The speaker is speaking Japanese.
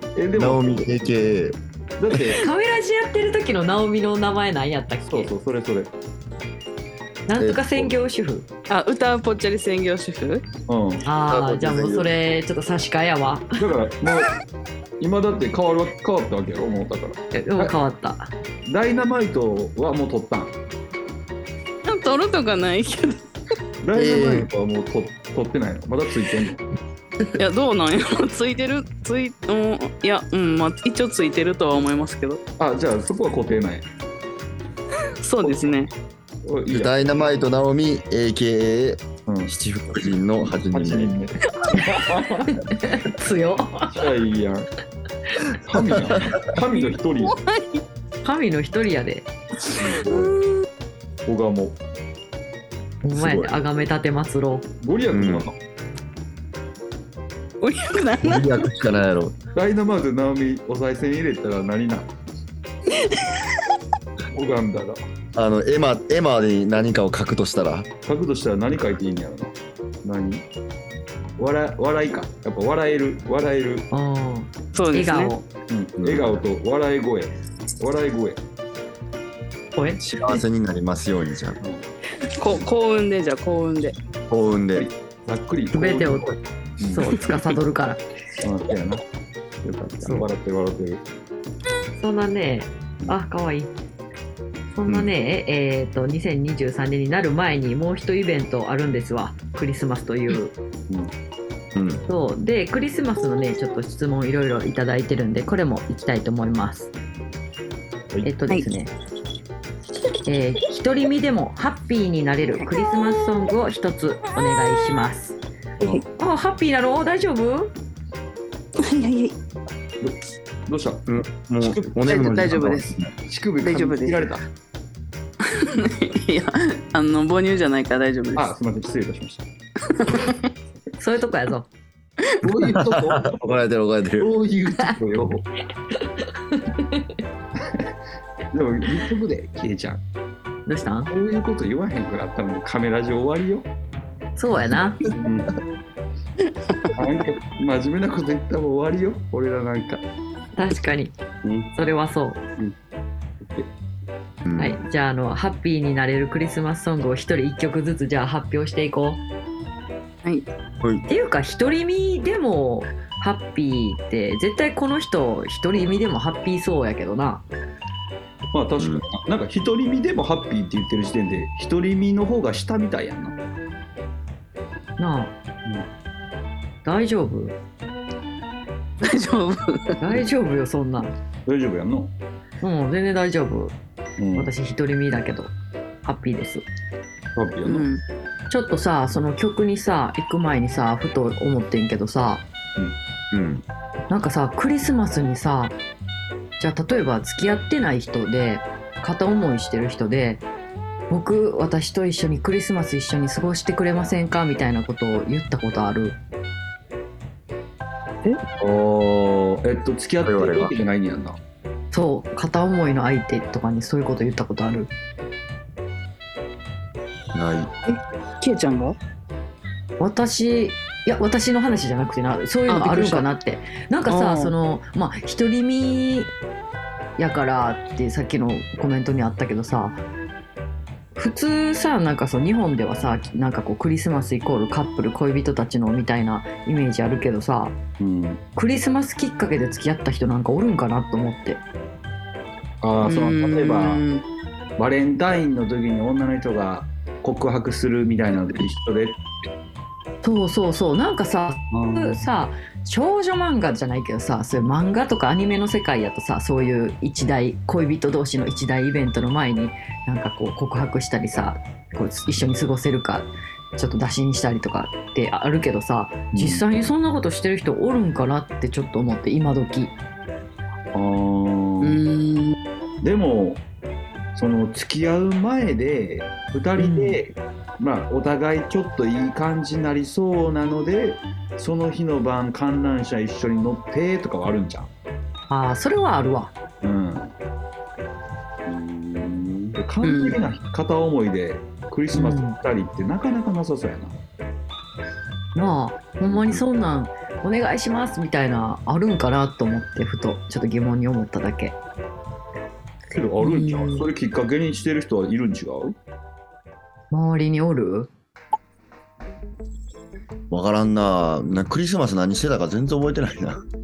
えでナもオミ AKA だってカメラジやってる時のナオミの名前何やったっけそうそうそれそれなんとか専業主婦。あ歌うぽっちゃり専業主婦うんああ、じゃあもうそれちょっと差し替えやわ。だからもう今だって変わるわ変わったわけやろもうだからえもう変わった。ダイナマイトはもう取ったん取るとかないけどダイナマイトはもう取,、取ってないのまだついてんのいやどうなんやろついてるついうんいやうんまあ一応ついてるとは思いますけどあじゃあそこは固定ないそうですねおいいでや、ダイナマイトナオミ AKA うん、8七福神の8人目人目じ強っ。ゃあいいやん神やん神の一人神の一人やで。僕はもうほんまやすねごいあがめ立てまつろうご利益なの、お肉なんな2役しかないやろ。ダイナマイト直美お賽銭入れたら何なん拝んだらあの、エマ、エマに何かを書くとしたら、書くとしたら何書いていいんやろな何笑笑いかやっぱ笑える笑える、うんそうで笑す顔ね。うん、笑顔と笑い声笑い声声幸せになりますようにじゃん。こ幸運でじゃあ幸運で。幸運で。ざっくり全てをうんそう司る からあそうやなよかった笑ってる笑ってるそんなね、あ、かわいい。そんなね、ええーと、2023年になる前にもう一イベントあるんですわ。クリスマスという。うん。そう。で、クリスマスのね、ちょっと質問いろいろいただいてるんで、これも行きたいと思います。いえっとですね。えー独り身でもハッピーになれるクリスマスソングを一つお願いします。あ、ハッピーなの大丈夫いやいやどうしたもう、おねむの時間大丈夫です。乳首大丈夫です噛み切られたいや、あの母乳じゃないから大丈夫です。あすみません失礼いたしましたそういうとこやぞ。どういうとこ怒られてる怒られてる。 どういうとこよでも言っとくでケイちゃんどうしたんこういうこと言わへんくなったのカメラ上終わりよそうやな。なんか真面目なこと言ったらもう終わりよ俺らなんか、確かに。うんそれはそう。うんはい、じゃああのハッピーになれるクリスマスソングを一人一曲ずつじゃあ発表していこう。はい。っていうか独り身でもハッピーって絶対この人独り身でもハッピーそうやけどな。まあ確かに、なんか独り身でもハッピーって言ってる時点で独り身の方が下みたいやんななあ。大丈夫大丈夫。大丈夫よそんなん。大丈夫やんの、うん全然大丈夫。うん、ハッ私独り身だけどハッピーです。ピーやうんの、ん。ちょっとさその曲にさ行く前にさふと思ってんけどさうん。なんかさクリスマスにさじゃあ例えば付き合ってない人で片思いしてる人で僕私と一緒にクリスマス一緒に過ごしてくれませんかみたいなことを言ったことあるおーえっと付き合って我々るはわけじゃないんやんなそう片思いの相手とかにそういうこと言ったことあるない。ケイちゃんが？私いや私の話じゃなくてなそういうのあるんかなってなんかあさーそのまあ独り身やからってさっきのコメントにあったけどさ普通さなんかそう日本ではさなんかこうクリスマスイコールカップル恋人たちのみたいなイメージあるけどさうんクリスマスきっかけで付き合った人なんかおるんかなと思ってああその例えばうんバレンタインの時に女の人が告白するみたいなのと一緒で、そうそうそうなんかさうんさ少女漫画じゃないけどさそういう漫画とかアニメの世界やとさそういう一大恋人同士の一大イベントの前になんかこう告白したりさこう一緒に過ごせるかちょっと打診したりとかってあるけどさ実際にそんなことしてる人おるんかなってちょっと思って今時あーうん。でもその付き合う前で2人で、まあ、お互いちょっといい感じになりそうなのでその日の晩観覧車一緒に乗ってとかはあるんじゃん。ああそれはあるわうん、で完璧な片思いでクリスマス2人ってなかなかなさそうやな。なあほんまにそんなんお願いしますみたいなあるんかなと思ってふとちょっと疑問に思っただけけどあるんちゃううんそれきっかけにしてる人はいるん違う周りにおる わからんなな。クリスマス何してたか全然覚えてないな。